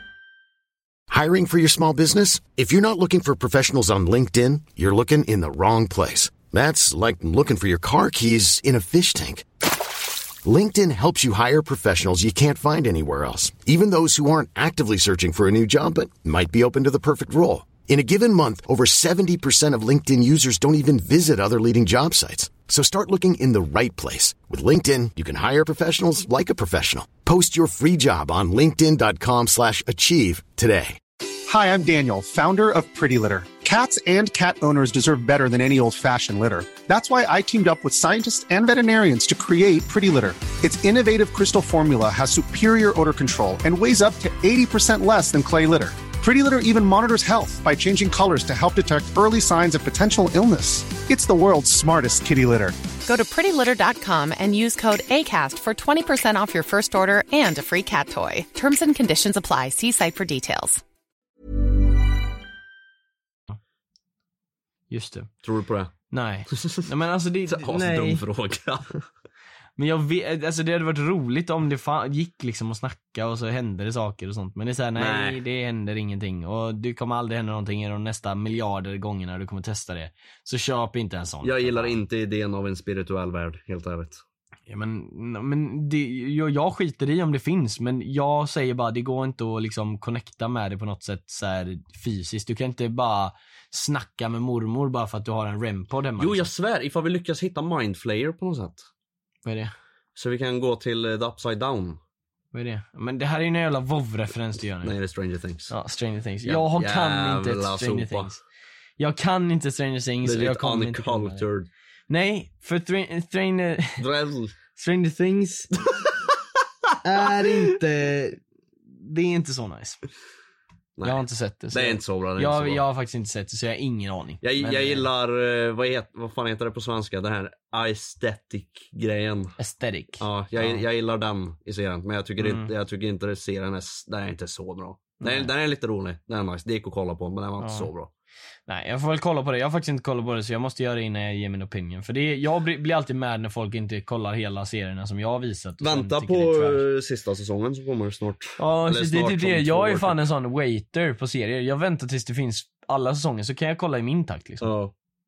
Hiring for your small business? If you're not looking for professionals on LinkedIn, you're looking in the wrong place. That's like looking for your car keys in a fish tank. LinkedIn helps you hire professionals you can't find anywhere else, even those who aren't actively searching for a new job but might be open to the perfect role. In a given month, over 70% of LinkedIn users don't even visit other leading job sites. So start looking in the right place. With LinkedIn, you can hire professionals like a professional. Post your free job on linkedin.com slash achieve today. Hi, I'm Daniel, founder of Pretty Litter. Cats and cat owners deserve better than any old fashioned litter. That's why I teamed up with scientists and veterinarians to create Pretty Litter. Its innovative crystal formula has superior odor control and weighs up to 80% less than clay litter. Pretty Litter even monitors health by changing colors to help detect early signs of potential illness. It's the world's smartest kitty litter. Go to prettylitter.com and use code ACAST for 20% off your first order and a free cat toy. Terms and conditions apply. See site for details. Just det. Tror du på det? Nej. nej men alltså det... Asdum nej. fråga. Men jag vet, alltså det hade varit roligt om det fan, gick liksom att snacka och så hände det saker och sånt. Men det är såhär, nej, Nej. det händer ingenting. Och det kommer aldrig hända någonting i de nästa miljarder gångerna du kommer testa det. Så köp inte en sån. Jag gillar inte idén av en spirituell värld, helt ärligt. Ja, men men det, jag, jag skiter i om det finns, men jag säger bara det går inte att liksom connecta med det på något sätt så här fysiskt. Du kan inte bara snacka med mormor bara för att du har en rempod hemma. Jo, jag liksom. svär, ifall vi lyckas hitta mindflayer på något sätt. Vad är det? Så vi kan gå till eh, the upside down. Vad är det? Men det här är ju en jävla vov-referens du gör nu. Nej, det är Stranger Things. Ja, Stranger Things. Ja, Jag har- kan jävla inte ett Stranger sopa. Things. Jag kan inte Stranger Things. och det är jag lite kommer inte kunna det. uncultured. Nej, för Thra- Stranger, Dräll. Stranger Things är inte... Det är inte så nice. Nej. Jag har inte sett det. så Det är jag- inte så bra. Det är inte så Jag, bra. jag har faktiskt inte sett det så jag har ingen aning. jag, Men, jag eh, gillar, eh, vad, het, vad fan heter det på svenska? Den här aesthetic-grejen. Aesthetic. Ja, jag, jag gillar den i serien. Men jag tycker, Mm. inte, jag tycker inte serien är, s- den är inte så bra. Den, den är lite rolig. Den är nice. Det gick att kolla på, men den var inte så bra. Nej, jag får väl kolla på det. Jag har faktiskt inte kollat på det, så jag måste göra det innan jag ger min opinion. För det är, jag blir blir alltid mad när folk inte kollar hela serierna som jag har visat. och sen Vänta tycker det är på trash. eh, sista säsongen som kommer snart. Ja, Eller så det, det, snart det. om två Jag är år fan typ. en sån waiter på serier. Jag väntar tills det finns alla säsonger, så kan jag kolla i min takt liksom. Ja.